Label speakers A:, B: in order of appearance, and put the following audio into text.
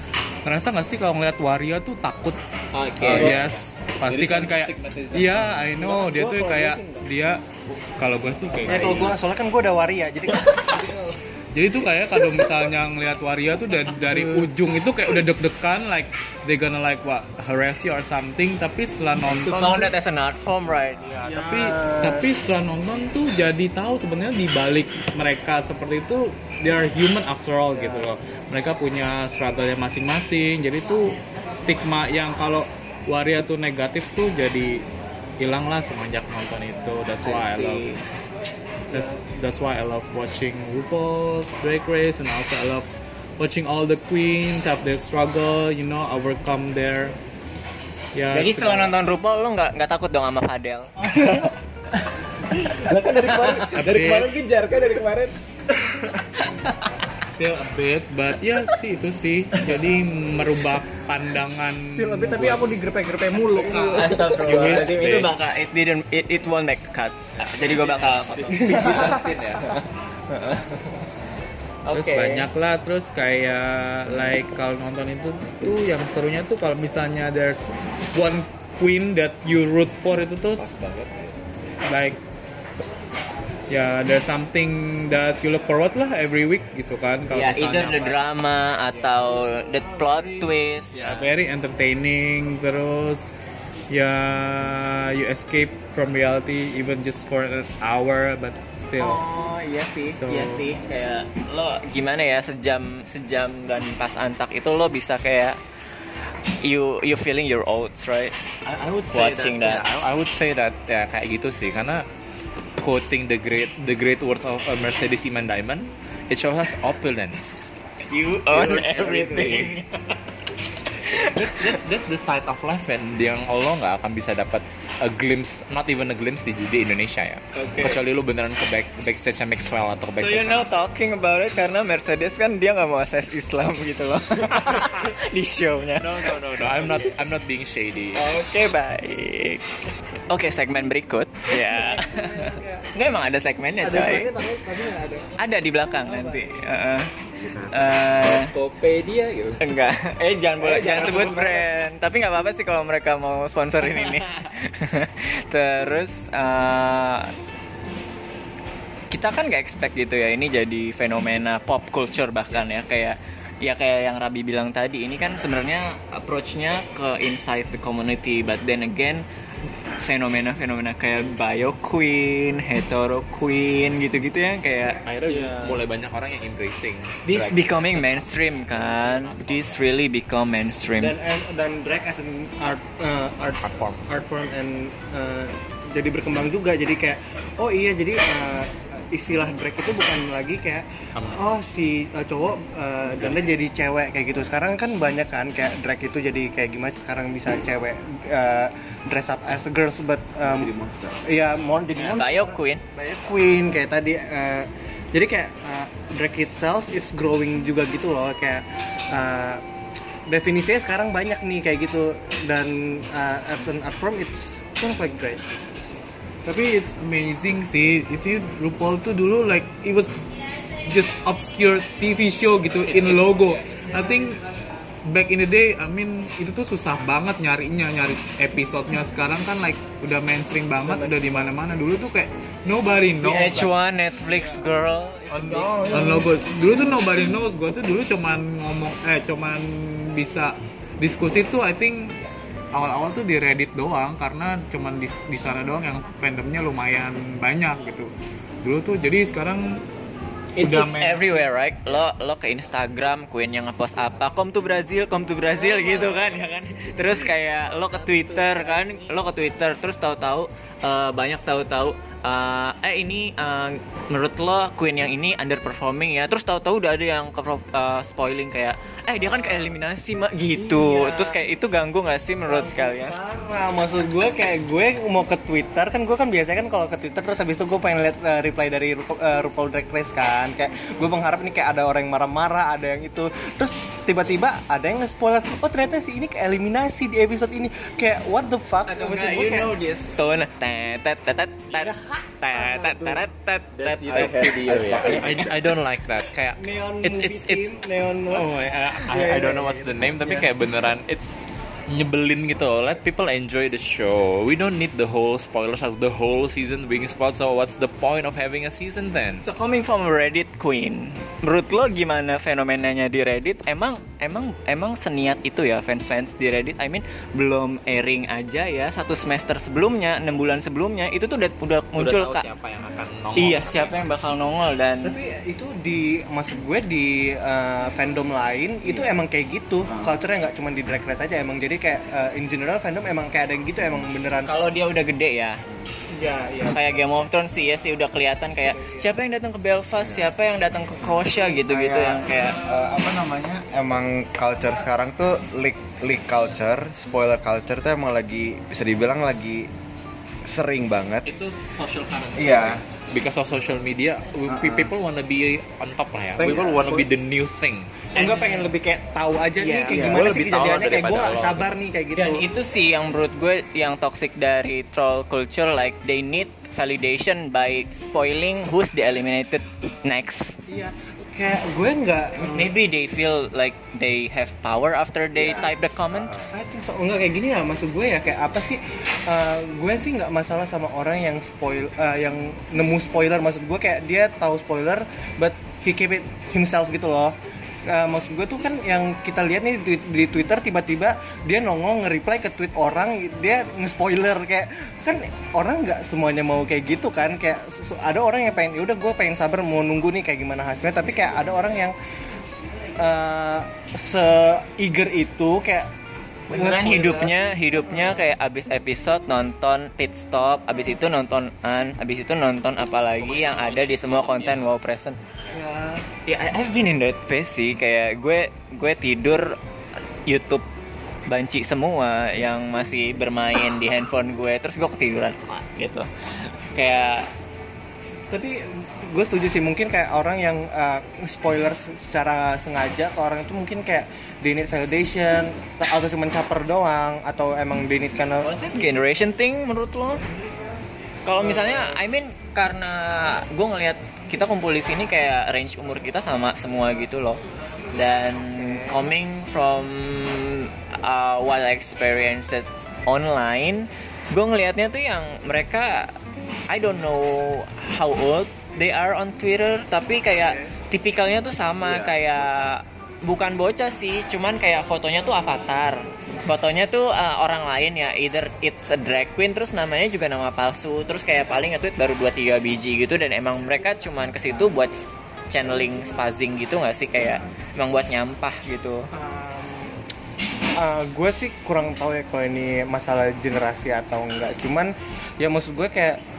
A: ngerasa nggak sih kalau ngeliat Waria tuh takut?
B: Oke.
A: Oh, yes. Pasti kan kayak iya I know. Dia tuh kayak dia kalau gue sih kayak
C: Ya kalau gue soalnya kan gue udah waria jadi kan
A: jadi tuh kayak kalau misalnya ngeliat Waria tuh dari, dari ujung itu kayak udah deg-degan like they gonna like what harass you or something tapi setelah nonton
B: To found that as an art form, right?
A: Ya, tapi tapi setelah nonton tuh jadi tahu sebenarnya di balik mereka seperti itu they are human after all gitu loh. Mereka punya struggle masing-masing. Jadi tuh stigma yang kalau waria tuh negatif tuh jadi hilang lah semenjak nonton itu. That's why I, love that's that's why I love watching RuPaul's Drag Race and also I love watching all the queens have their struggle, you know, overcome their ya
B: Jadi setelah nonton RuPaul lo nggak nggak takut dong sama Fadel?
D: Lah kan dari kemarin, dari kemarin kejar kan dari kemarin.
A: still a bit but ya sih itu sih. Jadi merubah pandangan
C: still lebih tapi aku digrepe-grepe mulu. Kak
B: Astagfirullahaladzim itu bakal it didn't it, it won't make cut. Jadi gue bakal
A: terus
B: Oke.
A: banyak lah terus kayak like kalau nonton itu tuh yang serunya tuh kalau misalnya there's one queen that you root for itu tuh like ya there's something that you look forward lah every week gitu kan kalau
B: Ya,
A: misalnya
B: either the
A: apa.
B: drama atau the plot twist.
A: ya very entertaining terus ya you escape from reality even just for an hour but still
B: Oh iya sih,
A: So-
B: iya sih. Kayak lo gimana ya sejam sejam dan pas antak itu lo bisa kayak you you feeling your oats right?
E: I, I would
B: Watching that.
E: yeah, I, I would say that ya kayak gitu sih karena quoting the great the great words of uh, Mercedes Iman Diamond, it shows us opulence.
B: You own
E: own
B: everything.
E: That's, that's, that's the side of life and yang lo nggak akan bisa dapat a glimpse, not even a glimpse di, di Indonesia ya.
B: Oke.
E: Kecuali lu beneran ke back, backstage Maxwell atau ke
B: So
E: backstage
B: you know talking about it karena Mercedes kan dia nggak mau akses Islam gitu loh di show-nya.
E: No no no no, I'm not I'm not being shady.
B: Oke baik. Oke segmen berikut. Ya. Nggak emang ada segmennya coy. Ada di belakang nanti. Heeh. Eh,
E: Tokopedia gitu.
B: enggak. Eh jangan boleh jangan sebut brand. Tapi nggak apa-apa sih kalau mereka mau sponsorin ini. Terus eh, kita kan nggak expect gitu ya ini jadi fenomena pop culture bahkan ya kayak ya kayak yang Rabi bilang tadi ini kan sebenarnya approach-nya ke inside the community but then again fenomena-fenomena kayak bio queen, hetero queen gitu-gitu ya kayak
E: Akhirnya mulai banyak orang yang embracing.
B: this
E: drag.
B: becoming mainstream kan this really become mainstream
C: dan dan drag as an art uh, art
E: Art form.
C: art form and uh, jadi berkembang juga jadi kayak oh iya jadi uh, istilah drag itu bukan lagi kayak oh si uh, cowok uh, dan dia jadi cewek kayak gitu. Sekarang kan banyak kan kayak drag itu jadi kayak gimana sekarang bisa cewek uh, dress up as girls but um, iya mon jadi monster.
B: Bio queen.
C: Banyak queen kayak tadi uh, jadi kayak uh, drag itself is growing juga gitu loh. Kayak uh, definisinya sekarang banyak nih kayak gitu. Dan uh, as an art form it's kind of like great
A: Tapi it's amazing sih. Itu RuPaul tuh dulu like it was just obscure TV show gitu in logo. I think back in the day, I mean itu tuh susah banget nyarinya, nyari episodenya. Sekarang kan like udah mainstream banget, udah di mana-mana. Dulu tuh kayak nobody knows. like,
B: VH1 Netflix girl
A: on, on logo. Dulu tuh nobody knows. Gue tuh dulu cuman ngomong, eh cuman bisa diskusi tuh I think awal-awal tuh di Reddit doang karena cuman di, di sana doang yang fandomnya lumayan banyak gitu. Dulu tuh jadi sekarang
B: It,
A: udah
B: it's everywhere right? Lo lo ke Instagram Queen yang ngepost apa come to Brazil come to Brazil gitu kan ya kan? Terus kayak lo ke Twitter kan lo ke Twitter terus tahu-tahu eh, banyak tahu-tahu eh, eh ini eh, menurut lo Queen yang ini underperforming ya? Terus tahu-tahu udah ada yang ke eh, spoiling kayak eh dia kan ke eliminasi mak gitu.
C: Iya.
B: terus kayak itu ganggu nggak sih menurut kalian?
C: Parah, maksud gue kayak gue mau ke Twitter kan gue kan biasanya kan kalau ke Twitter terus habis itu gue pengen lihat uh, reply dari Ru uh, RuPaul Drag Race kan. Kayak gue mengharap nih kayak ada orang yang marah-marah ada yang itu. Terus tiba-tiba ada yang nge-spoiler oh ternyata si ini ke eliminasi di episode ini kayak what the fuck
B: atau enggak you know this tone tet tet tet tet tet tet tet tet tet tet
D: I have video.
E: I, I don't like that kayak
C: neon
E: it's
C: movie
E: it's it's
C: team, neon what?
E: oh I, don't know what's the
C: yeah.
E: name tapi
C: Yeah.
E: kayak beneran it's nyebelin gitu loh. let people enjoy the show we don't need the whole spoilers of the whole season being spoiled so what's the point of having a season then
B: So coming from a Reddit queen, menurut lo gimana fenomenanya di Reddit? Emang emang emang seniat itu ya fans-fans di Reddit? I mean belum airing aja ya satu semester sebelumnya, enam bulan sebelumnya itu tuh udah udah muncul
E: Udah tahu
B: kak.
E: siapa yang akan nongol
B: Iya siapa yang bakal nongol dan
C: tapi itu di maksud gue di uh, fandom lain itu emang kayak gitu culture-nya nggak cuma di drag race aja emang jadi kayak uh, in general fandom emang kayak ada yang gitu emang beneran.
B: Kalau dia udah gede ya,
C: ya ya
B: kayak Game of Thrones sih ya sih udah kelihatan kayak siapa yang datang ke Belfast, siapa yang datang ke Croatia? Gitu-gitu
D: Kayak,
B: yang kayak.
D: eh, apa namanya? Emang culture sekarang tuh leak leak culture spoiler culture tuh emang lagi bisa dibilang lagi sering banget.
E: Itu social currency
D: Iya.
E: because of social media we, people wanna be on top lah ya. People wanna be the new thing
C: enggak pengen lebih kayak tahu aja nih
E: Iya,
C: kayak
E: iya.
C: gimana
E: Gue
C: sih kejadiannya kayak gue gak sabar nih kayak gitu
B: Dan itu sih yang menurut gue yang toxic dari troll culture like they need validation by spoiling who's the eliminated next.
C: iya kayak gue nggak
B: Maybe they feel like they have power after they type the comment.
C: I think so. enggak kayak gini ya maksud gue ya kayak apa sih Uh, gue sih nggak masalah sama orang yang spoil uh, yang nemu spoiler maksud gue kayak dia tahu spoiler but he keep it himself gitu loh Uh, maksud gue tuh kan yang kita lihat nih di, di Twitter tiba-tiba dia nongol nge-reply ke tweet orang dia nge-spoiler kayak kan orang nggak semuanya mau kayak gitu kan kayak su- su- ada orang yang pengen ya udah gue pengen sabar mau nunggu nih kayak gimana hasilnya tapi kayak ada orang yang uh, se eager itu kayak
B: Beneran
C: nge-spoiler.
B: hidupnya hidupnya kayak abis episode nonton pit stop, abis itu nonton an, abis itu nonton apalagi yang ada di semua konten wow present.
C: Ya.
B: Ya, I- I've been in that phase sih kayak gue gue tidur YouTube banci semua yang masih bermain di handphone gue terus gue ketiduran gitu. Kayak
C: tapi gue setuju sih mungkin kayak orang yang uh, spoiler secara sengaja ke orang itu mungkin kayak they need validation atau cuma caper doang atau emang they need karena
B: was it? Generation thing menurut lo? Kalau misalnya I mean karena gue ngelihat kita kumpul di sini kayak range umur kita sama semua gitu loh dan coming from uh, what I experienced online gue ngelihatnya tuh yang mereka I don't know how old they are on Twitter tapi kayak tipikalnya tuh sama
C: Iya.
B: kayak bukan bocah sih cuman kayak fotonya tuh avatar fotonya tuh uh, orang lain ya either it's a drag queen terus namanya juga nama palsu terus kayak paling nge-tweet baru 2-3 biji gitu dan emang mereka cuman ke situ buat channeling spazzing gitu nggak sih? Kayak emang buat nyampah gitu.
C: Uh, gue sih kurang tahu ya kalau ini masalah generasi atau enggak cuman ya maksud gue kayak